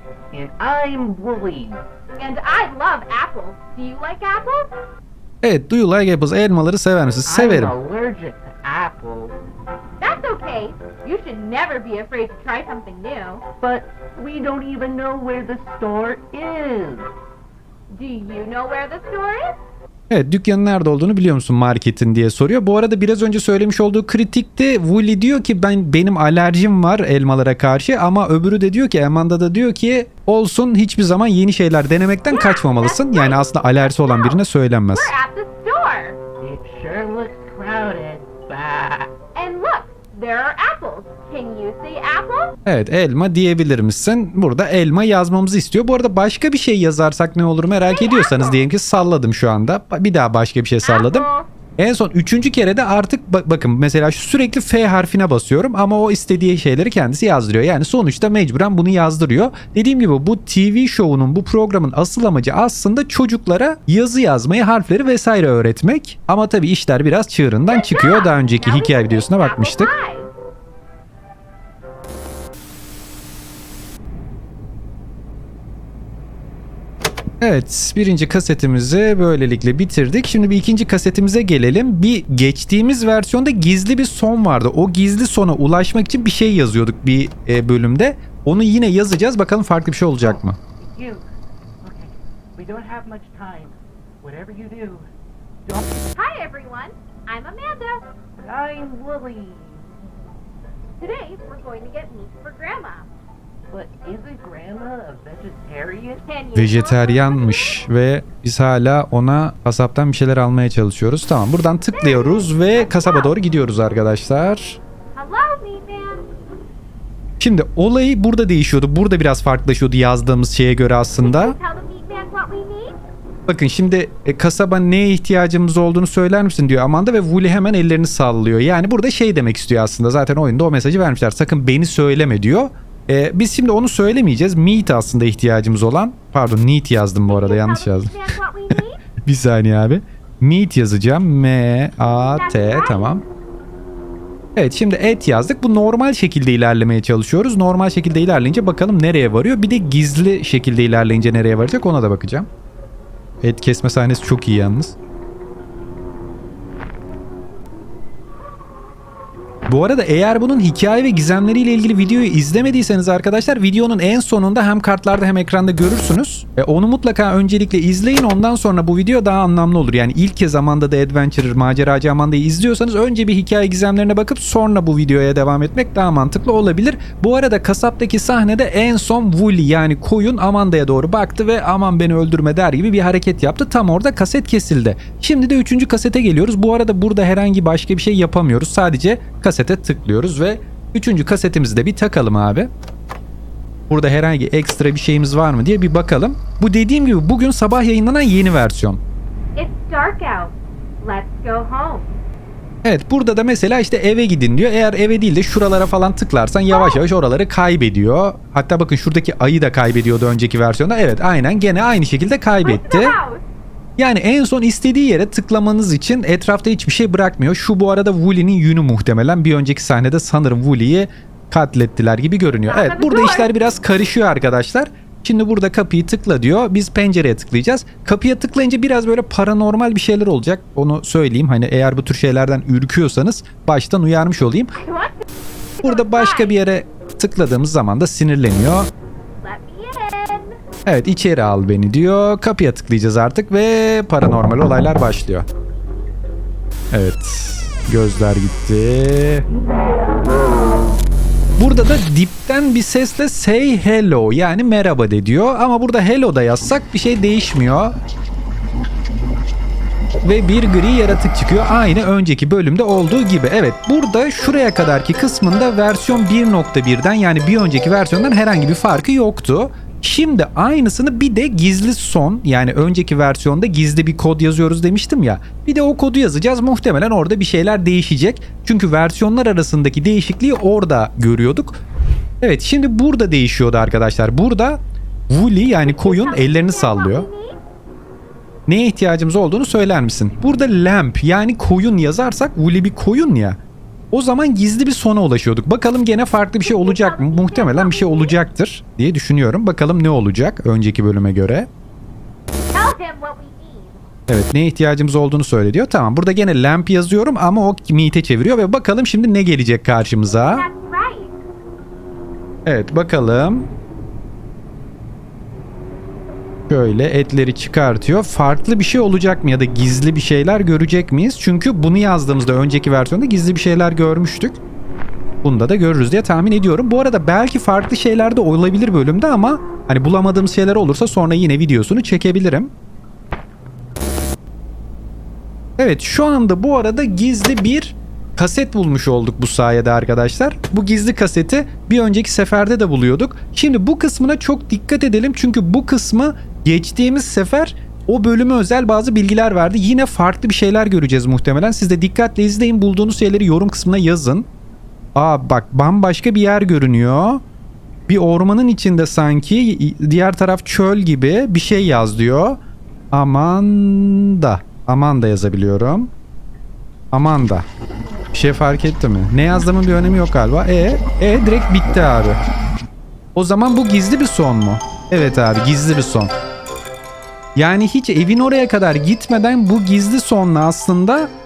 Evet, do you like apples? Elmaları sever misiniz? Severim. Okay. You should never be afraid to try something new. But we don't even know where the store is. Do you know where the store is? Evet dükkanın nerede olduğunu biliyor musun marketin diye soruyor. Bu arada biraz önce söylemiş olduğu kritikte Wooly diyor ki ben benim alerjim var elmalara karşı ama öbürü de diyor ki Amanda da diyor ki olsun hiçbir zaman yeni şeyler denemekten kaçmamalısın. Yani aslında alerjisi olan birine söylenmez. We're at the store. It sure looks crowded. Bah. There are apples. Can you see apples? Evet elma diyebilir misin? Burada elma yazmamızı istiyor. Bu arada başka bir şey yazarsak ne olur merak ediyorsanız diyelim ki salladım şu anda. Bir daha başka bir şey salladım. Apple. En son üçüncü kere de artık ba- bakın mesela şu sürekli F harfine basıyorum ama o istediği şeyleri kendisi yazdırıyor. Yani sonuçta mecburen bunu yazdırıyor. Dediğim gibi bu TV şovunun bu programın asıl amacı aslında çocuklara yazı yazmayı, harfleri vesaire öğretmek. Ama tabii işler biraz çığırından çıkıyor. Daha önceki hikaye videosuna bakmıştık. Evet birinci kasetimizi böylelikle bitirdik. Şimdi bir ikinci kasetimize gelelim. Bir geçtiğimiz versiyonda gizli bir son vardı. O gizli sona ulaşmak için bir şey yazıyorduk bir e, bölümde. Onu yine yazacağız. Bakalım farklı bir şey olacak mı? You. Okay. We don't have much time. Whatever you do, don't. Hi everyone. I'm Amanda. I'm Wooly. Today we're going to get meat for Grandma. Vejeteryanmış ve biz hala ona kasaptan bir şeyler almaya çalışıyoruz. Tamam buradan tıklıyoruz ve kasaba doğru gidiyoruz arkadaşlar. Şimdi olayı burada değişiyordu. Burada biraz farklılaşıyordu yazdığımız şeye göre aslında. Bakın şimdi e, kasaba neye ihtiyacımız olduğunu söyler misin diyor Amanda ve Wooly hemen ellerini sallıyor. Yani burada şey demek istiyor aslında zaten oyunda o mesajı vermişler. Sakın beni söyleme diyor. E, biz şimdi onu söylemeyeceğiz. Meat aslında ihtiyacımız olan. Pardon need yazdım bu arada yanlış yazdım. Bir saniye abi. Meat yazacağım. M-A-T tamam. Evet şimdi et yazdık. Bu normal şekilde ilerlemeye çalışıyoruz. Normal şekilde ilerleyince bakalım nereye varıyor. Bir de gizli şekilde ilerleyince nereye varacak ona da bakacağım. Et kesme sahnesi çok iyi yalnız. Bu arada eğer bunun hikaye ve gizemleriyle ilgili videoyu izlemediyseniz arkadaşlar videonun en sonunda hem kartlarda hem ekranda görürsünüz. E, onu mutlaka öncelikle izleyin ondan sonra bu video daha anlamlı olur. Yani ilk kez Amanda the Adventurer maceracı Amanda'yı izliyorsanız önce bir hikaye gizemlerine bakıp sonra bu videoya devam etmek daha mantıklı olabilir. Bu arada kasaptaki sahnede en son Wooly yani koyun Amanda'ya doğru baktı ve aman beni öldürme der gibi bir hareket yaptı. Tam orada kaset kesildi. Şimdi de üçüncü kasete geliyoruz. Bu arada burada herhangi başka bir şey yapamıyoruz. Sadece kasete tıklıyoruz ve üçüncü kasetimizi de bir takalım abi. Burada herhangi ekstra bir şeyimiz var mı diye bir bakalım. Bu dediğim gibi bugün sabah yayınlanan yeni versiyon. It's dark out. Let's go home. Evet burada da mesela işte eve gidin diyor. Eğer eve değil de şuralara falan tıklarsan yavaş yavaş oraları kaybediyor. Hatta bakın şuradaki ayı da kaybediyordu önceki versiyonda. Evet aynen gene aynı şekilde kaybetti. Yani en son istediği yere tıklamanız için etrafta hiçbir şey bırakmıyor. Şu bu arada Wooly'nin yünü muhtemelen. Bir önceki sahnede sanırım Wooly'yi katlettiler gibi görünüyor. Evet burada işler biraz karışıyor arkadaşlar. Şimdi burada kapıyı tıkla diyor. Biz pencereye tıklayacağız. Kapıya tıklayınca biraz böyle paranormal bir şeyler olacak. Onu söyleyeyim. Hani eğer bu tür şeylerden ürküyorsanız baştan uyarmış olayım. Burada başka bir yere tıkladığımız zaman da sinirleniyor. Evet içeri al beni diyor. Kapıya tıklayacağız artık ve paranormal olaylar başlıyor. Evet. Gözler gitti. Burada da dipten bir sesle say hello yani merhaba de diyor. Ama burada hello da yazsak bir şey değişmiyor. Ve bir gri yaratık çıkıyor. Aynı önceki bölümde olduğu gibi. Evet burada şuraya kadarki kısmında versiyon 1.1'den yani bir önceki versiyondan herhangi bir farkı yoktu. Şimdi aynısını bir de gizli son yani önceki versiyonda gizli bir kod yazıyoruz demiştim ya. Bir de o kodu yazacağız. Muhtemelen orada bir şeyler değişecek. Çünkü versiyonlar arasındaki değişikliği orada görüyorduk. Evet şimdi burada değişiyordu arkadaşlar. Burada Wooly yani koyun ellerini sallıyor. Neye ihtiyacımız olduğunu söyler misin? Burada lamp yani koyun yazarsak Wooly bir koyun ya. O zaman gizli bir sona ulaşıyorduk. Bakalım gene farklı bir şey olacak mı? Muhtemelen bir şey olacaktır diye düşünüyorum. Bakalım ne olacak önceki bölüme göre. Evet neye ihtiyacımız olduğunu söyle diyor. Tamam burada gene lamp yazıyorum ama o meet'e çeviriyor ve bakalım şimdi ne gelecek karşımıza. Evet bakalım. Şöyle etleri çıkartıyor. Farklı bir şey olacak mı ya da gizli bir şeyler görecek miyiz? Çünkü bunu yazdığımızda önceki versiyonda gizli bir şeyler görmüştük. Bunda da görürüz diye tahmin ediyorum. Bu arada belki farklı şeyler de olabilir bölümde ama hani bulamadığımız şeyler olursa sonra yine videosunu çekebilirim. Evet şu anda bu arada gizli bir kaset bulmuş olduk bu sayede arkadaşlar. Bu gizli kaseti bir önceki seferde de buluyorduk. Şimdi bu kısmına çok dikkat edelim çünkü bu kısmı geçtiğimiz sefer o bölüme özel bazı bilgiler verdi. Yine farklı bir şeyler göreceğiz muhtemelen. Siz de dikkatle izleyin. Bulduğunuz şeyleri yorum kısmına yazın. Aa bak bambaşka bir yer görünüyor. Bir ormanın içinde sanki diğer taraf çöl gibi bir şey yaz diyor. Amanda. Amanda yazabiliyorum. Amanda. Bir şey fark etti mi? Ne yazdığımın bir önemi yok galiba. E, e direkt bitti abi. O zaman bu gizli bir son mu? Evet abi gizli bir son. Yani hiç evin oraya kadar gitmeden bu gizli sonla aslında